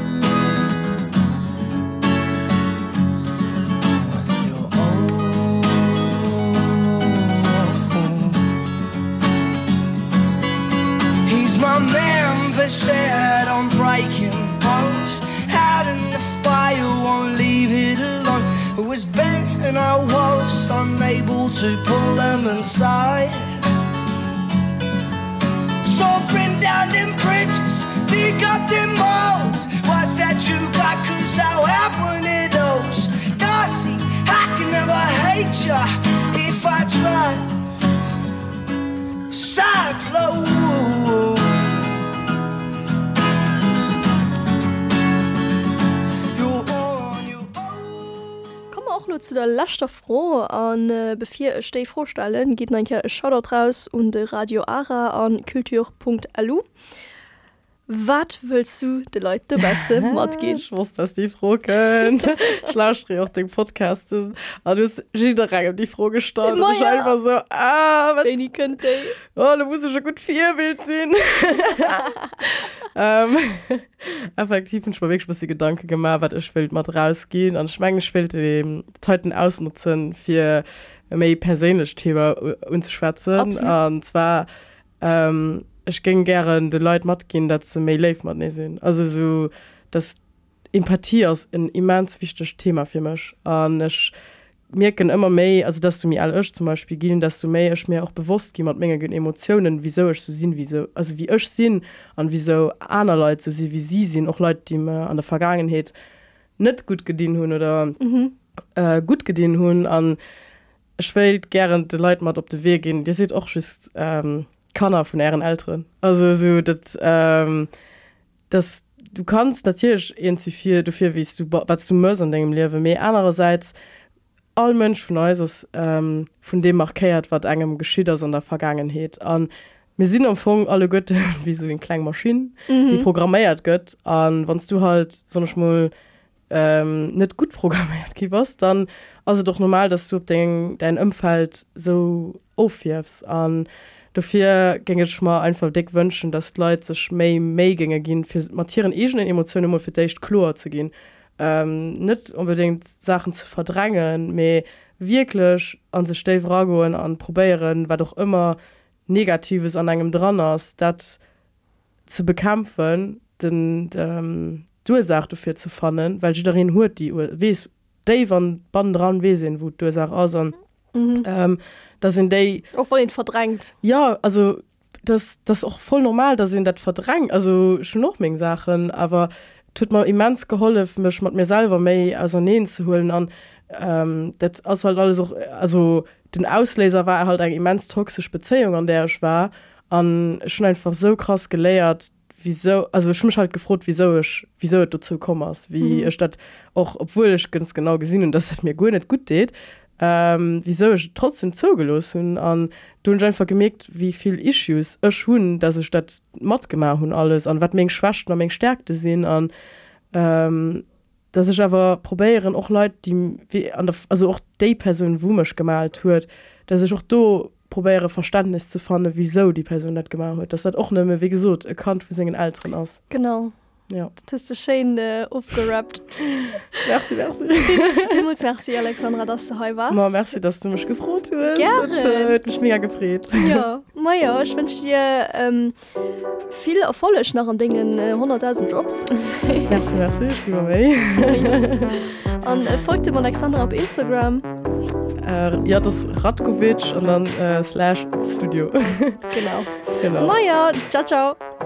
to pull them inside. So bring down them bridges, dig up them walls. What's that you got? Cause how happen it those? Darcy, I can never hate ya if I try. Cyclone. nur zu der Laster froh an äh, befir ste vorstellen geht ein Schauder draus und äh, Radio Ara an kultur.lu. wat willst du de Leute besser mat Ich wusste, dass die froh könnt. Ich lausche auch den Podcast. Und du hast jeder Reihe die froh gestanden. Ja. einfach so, ah, was, könnte oh, du musst schon gut vier Bild sehen. ähm, effektiv und ich mir wirklich ein bisschen Gedanken gemacht, was ich will mal rausgehen. Und ich meine, ich will den heute ausnutzen für ein persönliches Thema umzuschwätzen. Absolut. Und zwar, ähm, ich ging gerne de Leute mat gehen dat ze me live man ne sinn also so das Empathie aus ein immens wichtig Thema für mich. Und ich merken immer méi also dass du mir all zum Beispiel gehen dass du méi ich mir auch bewusst jemand Menge Emotionen wieso ich so sinn wieso also wie ich sinn an wieso aner Leute so sie wie sie sind. Auch Leute die mir an der Vergangenheit net gut gedient hun oder mhm. äh, gut gedient hun an schwelt gerne de Leute mal op de Weg gehen. Dir seht auch schüst ähm, Kanner von ihren Eltern. Also so, das, ähm, das, du kannst natürlich irgendwie viel dafür, wie du, was du musst in deinem Leben, aber andererseits, all Mensch von uns ist ähm, von dem markiert, was einem geschieht ist in der Vergangenheit. Und wir sind am Anfang alle gut wie so in kleinen Maschinen, mhm. die programmiert gött. Und wenn du halt so mal ähm, nicht gut programmiert gibst, dann also doch normal, dass du dein, dein Umfeld so aufwirfst. Und dafür ging ich mal einfach dick wünschen dass Leute sich may may ginge gehen für matieren egenen Emotionen immer für dich chlor zu gehen ähm, nicht unbedingt Sachen zu verdrängen mehr wirklich an sich Stellfragen an probieren war doch immer negatives an einem dran ist das zu bekämpfen denn ähm, Ursache dafür zu fannen weil sie darin hört die Uhr wie Dave an Band dran wesinn wo du sagst aus an mhm. ähm, das sind die, auch von den verdrängt ja, also das, das ist auch voll normal, dass sie das verdrängen. Also schon noch mehr Sachen, aber tut mir immens geholfen, mich mit mir selber mehr auseinander zu holen. Und ähm, das ist halt alles auch, also den Auslöser war halt eine immens toxische Beziehung, an der ich war. Und schon einfach so krass gelehrt, wieso, also ich mich halt gefragt, wieso ich, wieso ich dazu komme, wie mhm. das auch, obwohl ich ganz genau gesehen habe, dass es mir gut nicht gut geht, ähm, wieso ich trotzdem zogelos hun an du einfach gemerkt wie viel issues ech hun dass es statt Mod gemacht hun alles an wat még schwachten am eng stärkte sinn an ähm, dass ich aber probieren auch Leute die wie an der also auch die Person wumisch gemalt hört dass ich auch do probere Verstandnis zu fane wieso die Person hat gemacht hat. Das hat auch nimme wie gesot erkannt für singen Alten aus. Genau. Ja. Das ist schön äh, aufgerappt. merci, merci. Vielmals merci, Alexandra, dass du heute warst. Ma, merci, dass du mich gefreut hast. Gerne. Das äh, hat mich mega gefreut. Ja, ma ja, ich wünsche dir ähm, viel Erfolg nach den Dingen, äh, 100.000 Jobs. merci, merci, ich bin dabei. Und äh, folgt dem Alexandra auf Instagram. Äh, ja, das Radkovic und dann äh, slash Studio. genau. genau. Maja, ciao, ciao.